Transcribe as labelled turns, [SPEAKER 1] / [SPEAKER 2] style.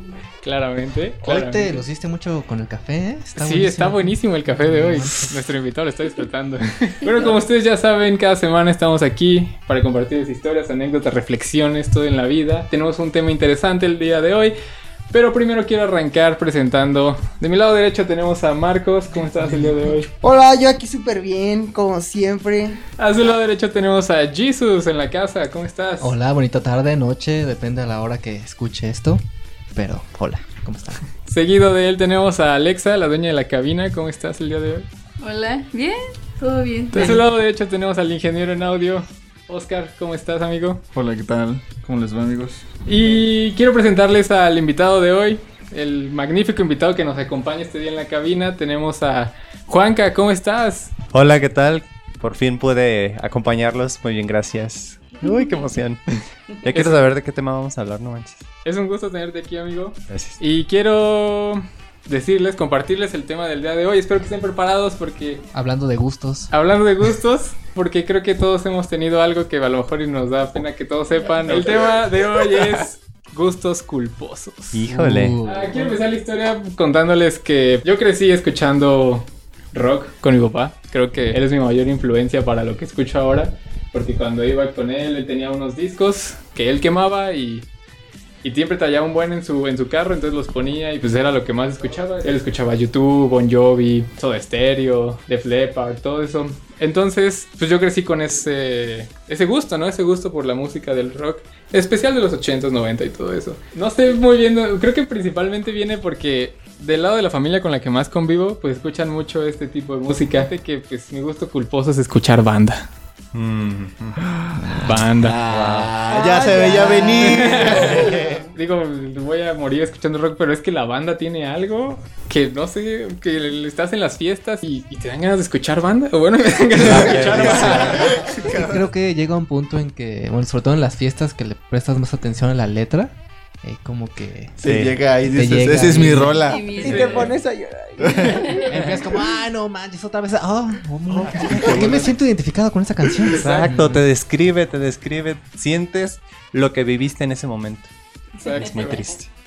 [SPEAKER 1] Claramente.
[SPEAKER 2] Hoy te
[SPEAKER 1] claramente.
[SPEAKER 2] luciste mucho con el café, ¿eh? Está
[SPEAKER 1] sí, está buenísimo el café de hoy. Nuestro invitado lo está disfrutando. Bueno, como ustedes ya saben, cada semana estamos aquí para compartirles historias, anécdotas, reflexiones, todo en la vida. Tenemos un tema interesante el día de hoy. Pero primero quiero arrancar presentando. De mi lado derecho tenemos a Marcos. ¿Cómo estás el día de hoy?
[SPEAKER 3] Hola, yo aquí súper bien, como siempre.
[SPEAKER 1] A su lado derecho tenemos a Jesus en la casa. ¿Cómo estás?
[SPEAKER 2] Hola, bonita tarde, noche, depende de la hora que escuche esto. Pero, hola, ¿cómo están?
[SPEAKER 1] Seguido de él tenemos a Alexa, la dueña de la cabina. ¿Cómo estás el día de hoy?
[SPEAKER 4] Hola, bien, todo bien.
[SPEAKER 1] De su lado derecho tenemos al ingeniero en audio. Oscar, ¿cómo estás, amigo?
[SPEAKER 5] Hola, ¿qué tal? ¿Cómo les va, amigos?
[SPEAKER 1] Y quiero presentarles al invitado de hoy, el magnífico invitado que nos acompaña este día en la cabina. Tenemos a Juanca, ¿cómo estás?
[SPEAKER 6] Hola, ¿qué tal? Por fin pude acompañarlos. Muy bien, gracias. Uy, qué emoción. Ya quiero saber de qué tema vamos a hablar, no manches.
[SPEAKER 1] Es un gusto tenerte aquí, amigo.
[SPEAKER 6] Gracias.
[SPEAKER 1] Y quiero decirles, compartirles el tema del día de hoy. Espero que estén preparados porque
[SPEAKER 2] Hablando de gustos.
[SPEAKER 1] Hablando de gustos, porque creo que todos hemos tenido algo que a lo mejor y nos da pena que todos sepan. El tema de hoy es gustos culposos.
[SPEAKER 6] Híjole.
[SPEAKER 2] Uh,
[SPEAKER 1] Ah, quiero empezar la historia contándoles que yo crecí escuchando rock con mi papá. Creo que él es mi mayor influencia para lo que escucho ahora. Porque cuando iba con él, él tenía unos discos que él quemaba y, y siempre tallaba un buen en su, en su carro. Entonces los ponía y pues era lo que más escuchaba. Él escuchaba YouTube, Bon Jovi, Soda Stereo, Def Leppard, todo eso. Entonces, pues yo crecí con ese, ese gusto, ¿no? Ese gusto por la música del rock. Especial de los 80s, 90 y todo eso. No sé muy bien, no- creo que principalmente viene porque del lado de la familia con la que más convivo, pues escuchan mucho este tipo de música. De que pues mi gusto culposo es escuchar banda.
[SPEAKER 6] Mm.
[SPEAKER 1] Banda.
[SPEAKER 6] Ah, ya se veía venir.
[SPEAKER 1] Digo, voy a morir escuchando rock, pero es que la banda tiene algo que no sé, que le- estás en las fiestas y, y te dan ganas de escuchar banda. O bueno, me dan ganas de escuchar banda.
[SPEAKER 2] creo que llega un punto en que, bueno, sobre todo en las fiestas que le prestas más atención a la letra, eh, como que
[SPEAKER 5] Se
[SPEAKER 6] Sí.
[SPEAKER 5] llega ahí,
[SPEAKER 2] Te
[SPEAKER 5] dices,
[SPEAKER 2] llega
[SPEAKER 5] esa es
[SPEAKER 2] ahí".
[SPEAKER 5] mi rola.
[SPEAKER 4] Y
[SPEAKER 3] Y
[SPEAKER 4] bien.
[SPEAKER 3] te pones a llorar.
[SPEAKER 2] empiezas como, ah, no manches, otra vez. ah, oh, no, ¿Por qué me siento identificado con esa canción?
[SPEAKER 6] Exacto, te describe, te describe. Sientes lo que viviste en ese momento.
[SPEAKER 1] Exacto.
[SPEAKER 6] Es muy triste.